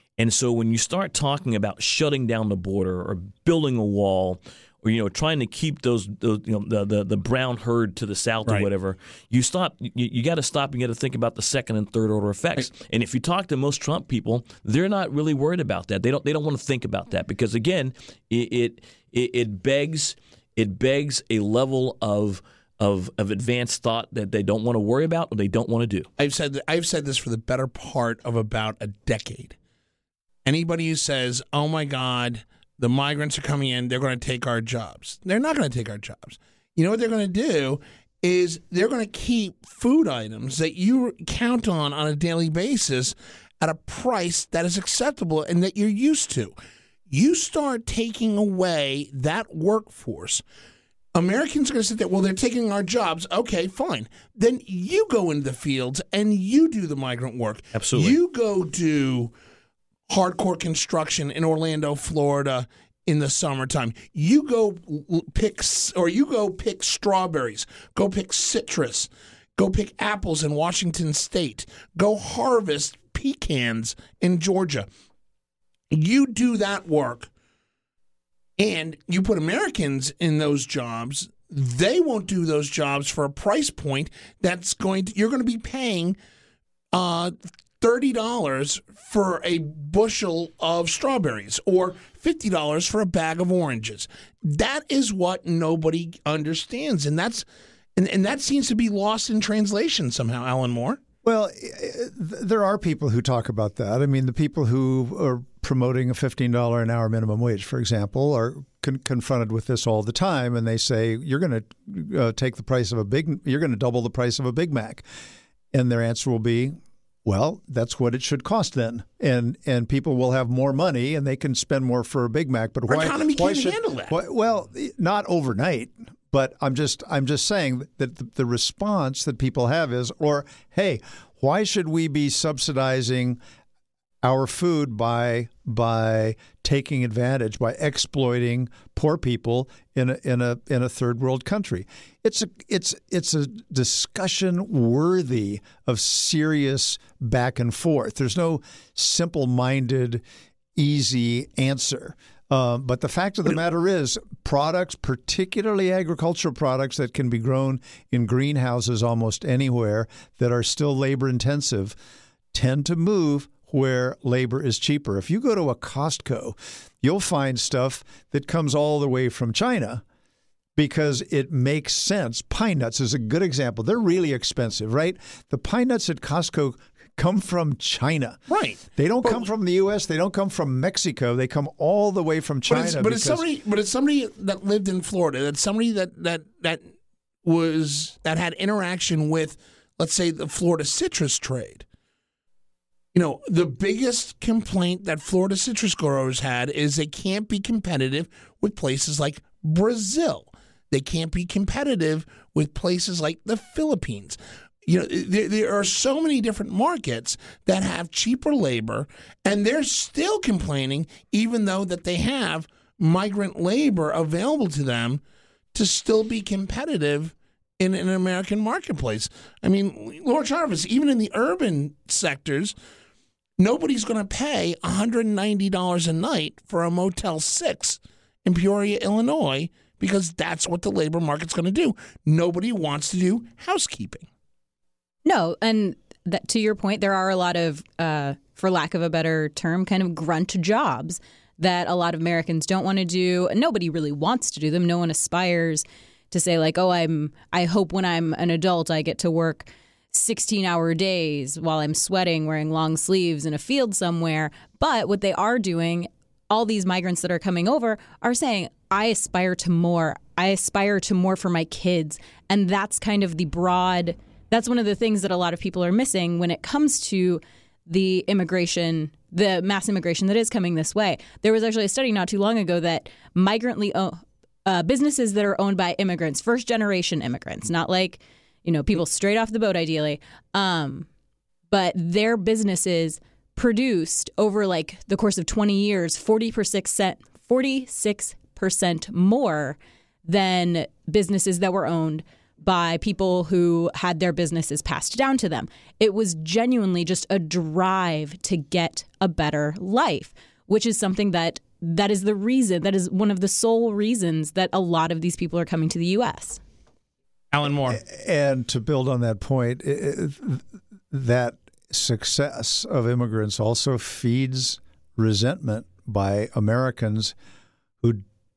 And so when you start talking about shutting down the border or building a wall or you know trying to keep those, those you know the, the the brown herd to the south Right. or whatever, you stop you, you got to stop and you got to think about the second and third order effects. And if you talk to most Trump people, they're not really worried about that. They don't they don't want to think about that because again, it it, it, it begs it begs a level of of, of advanced thought that they don't want to worry about or they don't want to do. I've said I've said this for the better part of about a decade. Anybody who says, "Oh my God, the migrants are coming in, they're going to take our jobs," they're not going to take our jobs. You know what they're going to do is they're going to keep food items that you count on on a daily basis at a price that is acceptable and that you're used to. You start taking away that workforce. Americans are going to sit there. Well, they're taking our jobs. Okay, fine. Then you go into the fields and you do the migrant work. Absolutely. You go do hardcore construction in Orlando, Florida in the summertime. You go pick or you go pick strawberries, go pick citrus, go pick apples in Washington state, go harvest pecans in Georgia. You do that work and you put Americans in those jobs, they won't do those jobs for a price point that's going to you're going to be paying uh, thirty dollars for a bushel of strawberries or fifty dollars for a bag of oranges. That is what nobody understands, and that's and, and that seems to be lost in translation somehow. Alan Moore. Well, eh, there are people who talk about that. I mean, the people who are promoting a $15 an hour minimum wage, for example, are con- confronted with this all the time, and they say, "You're going to uh, take the price of a big, you're going to double the price of a Big Mac," and their answer will be, "Well, that's what it should cost then." And and people will have more money, and they can spend more for a Big Mac. But Our why? economy why can't should- handle that. why- well, not overnight. But I'm just I'm just saying that the, the response that people have is, or hey, why should we be subsidizing our food by by taking advantage by exploiting poor people in a in a in a third world country? It's a it's it's a discussion worthy of serious back and forth. There's no simple minded easy answer. Um, but the fact of the matter is, products, particularly agricultural products that can be grown in greenhouses almost anywhere that are still labor intensive, tend to move where labor is cheaper. If you go to a Costco, you'll find stuff that comes all the way from China because it makes sense. Pine nuts is a good example. They're really expensive, right? The pine nuts at Costco come from China. Right. They don't come from the U.S. They don't come from Mexico. They come all the way from China. But it's, but it's somebody. But it's somebody that lived in Florida. That's somebody that that that was that had interaction with, let's say, the Florida citrus trade. You know, the biggest complaint that Florida citrus growers had is they can't be competitive with places like Brazil. They can't be competitive with places like the Philippines. You know, there, there are so many different markets that have cheaper labor, and they're still complaining, even though that they have migrant labor available to them to still be competitive in an American marketplace. I mean, Laura Chavez, even in the urban sectors, nobody's going to pay $190 a night for a Motel 6 in Peoria, Illinois, because that's what the labor market's going to do. Nobody wants to do housekeeping. No, and that, to your point, there are a lot of, uh, for lack of a better term, kind of grunt jobs that a lot of Americans don't want to do. Nobody really wants to do them. No one aspires to say like, "Oh, I'm. I hope when I'm an adult, I get to work." 16 hour days while I'm sweating, wearing long sleeves in a field somewhere. But what they are doing, all these migrants that are coming over are saying, I aspire to more. I aspire to more for my kids. And that's kind of the broad, that's one of the things that a lot of people are missing when it comes to the immigration, the mass immigration that is coming this way. There was actually a study not too long ago that migrantly. Uh, businesses that are owned by immigrants, first generation immigrants, not like you know people straight off the boat ideally um, but their businesses produced over like the course of 20 years 46% 46% more than businesses that were owned by people who had their businesses passed down to them. It was genuinely just a drive to get a better life, which is something that that is the reason that is one of the sole reasons that a lot of these people are coming to the US. Alan Moore. And to build on that point, that success of immigrants also feeds resentment by Americans who